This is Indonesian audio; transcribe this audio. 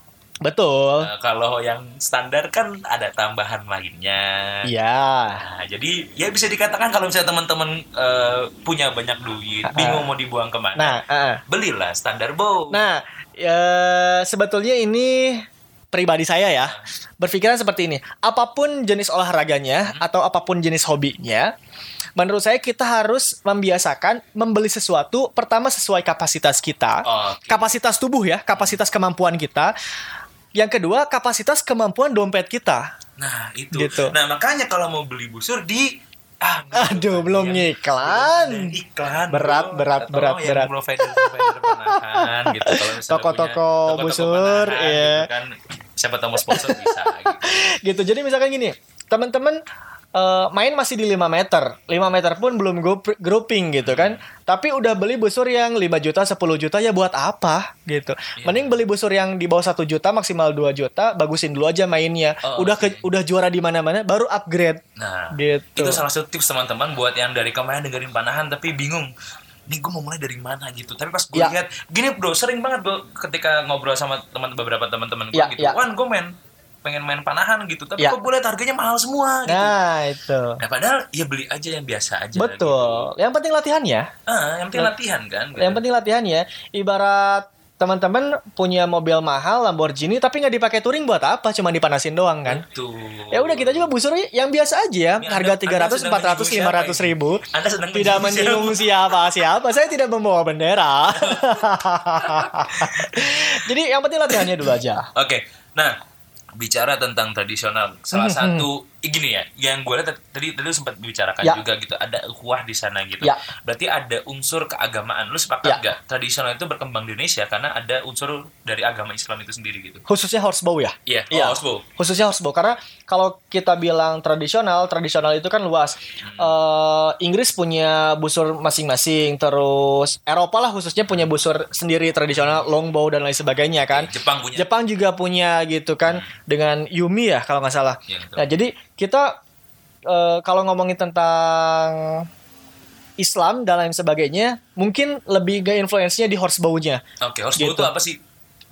betul Nah, kalau yang standar kan ada tambahan lainnya. iya Nah, jadi ya bisa dikatakan kalau misalnya teman-teman eh, punya banyak duit, ah. bingung mau dibuang ke mana, nah ah. belilah standar bow. Nah, ya, sebetulnya ini pribadi saya ya berpikiran seperti ini. Apa pun jenis olahraganya atau apa pun jenis hobinya, menurut saya kita harus membiasakan membeli sesuatu pertama sesuai kapasitas kita, Oke. kapasitas tubuh ya, kapasitas kemampuan kita. Yang kedua, kapasitas kemampuan dompet kita. Nah itu. Gitu. Nah makanya kalau mau beli busur di ah Aduh, belum ngiklan. Iklan Berat, bro. berat, berat, yang berat. gitu Toko-toko toko-toko busur, iya. gitu kan siapa tahu mau sponsor bisa gitu. gitu. Jadi misalkan gini, teman-teman eh, main masih di 5 meter. 5 meter pun belum group- grouping gitu kan. Tapi udah beli busur yang 5 juta, 10 juta ya buat apa gitu. Iya. Mending beli busur yang di bawah 1 juta maksimal 2 juta, bagusin dulu aja mainnya. Oh, udah ke, oke. udah juara di mana-mana baru upgrade. Nah Gitu. itu salah satu tips teman-teman buat yang dari kemarin dengerin panahan tapi bingung nih gue mau mulai dari mana gitu tapi pas gue Ya. lihat gini bro sering banget gue ketika ngobrol sama teman beberapa teman-teman gue Ya, gitu ya. wan gue main pengen main panahan gitu tapi Ya. kok gue lihat harganya mahal semua gitu Nah, itu. Nah padahal ya beli aja yang biasa aja. Betul. Yang penting latihannya. Gitu. Ah, yang penting latihan kan. gitu. Yang penting latihannya. Ibarat teman-teman punya mobil mahal Lamborghini tapi nggak dipakai touring buat apa? Cuma dipanasin doang kan? Betul. Ya udah kita juga busur yang biasa aja, Ini harga 300, sedang 400, menyinggung siapa 500 ribu. Anda sedang Tidak menyinggung siapa siapa. Saya tidak membawa bendera. Jadi yang penting latihannya dulu aja. Oke, nah bicara tentang tradisional, salah satu gini ya, yang gue lihat tadi tadi sempat bicarakan Ya. juga gitu, ada ukhuwah di sana gitu. Ya. Berarti ada unsur keagamaan. Lu sepakat Ya. nggak tradisional itu berkembang di Indonesia karena ada unsur dari agama Islam itu sendiri gitu? Khususnya horsebow ya. Iya, Iya. oh, Osbo. Khususnya horsebow karena kalau kita bilang tradisional, tradisional itu kan luas. Eh, Inggris punya busur masing-masing, terus Eropa lah khususnya punya busur sendiri tradisional, longbow dan lain sebagainya kan. Jepang punya. Jepang juga punya gitu kan dengan Yumi ya kalau nggak salah. Iya, betul. Nah jadi kita eh, kalau ngomongin tentang Islam dan lain sebagainya, mungkin lebih ke influence-nya di horsebow-nya. Oke, Osbo gitu. itu apa sih?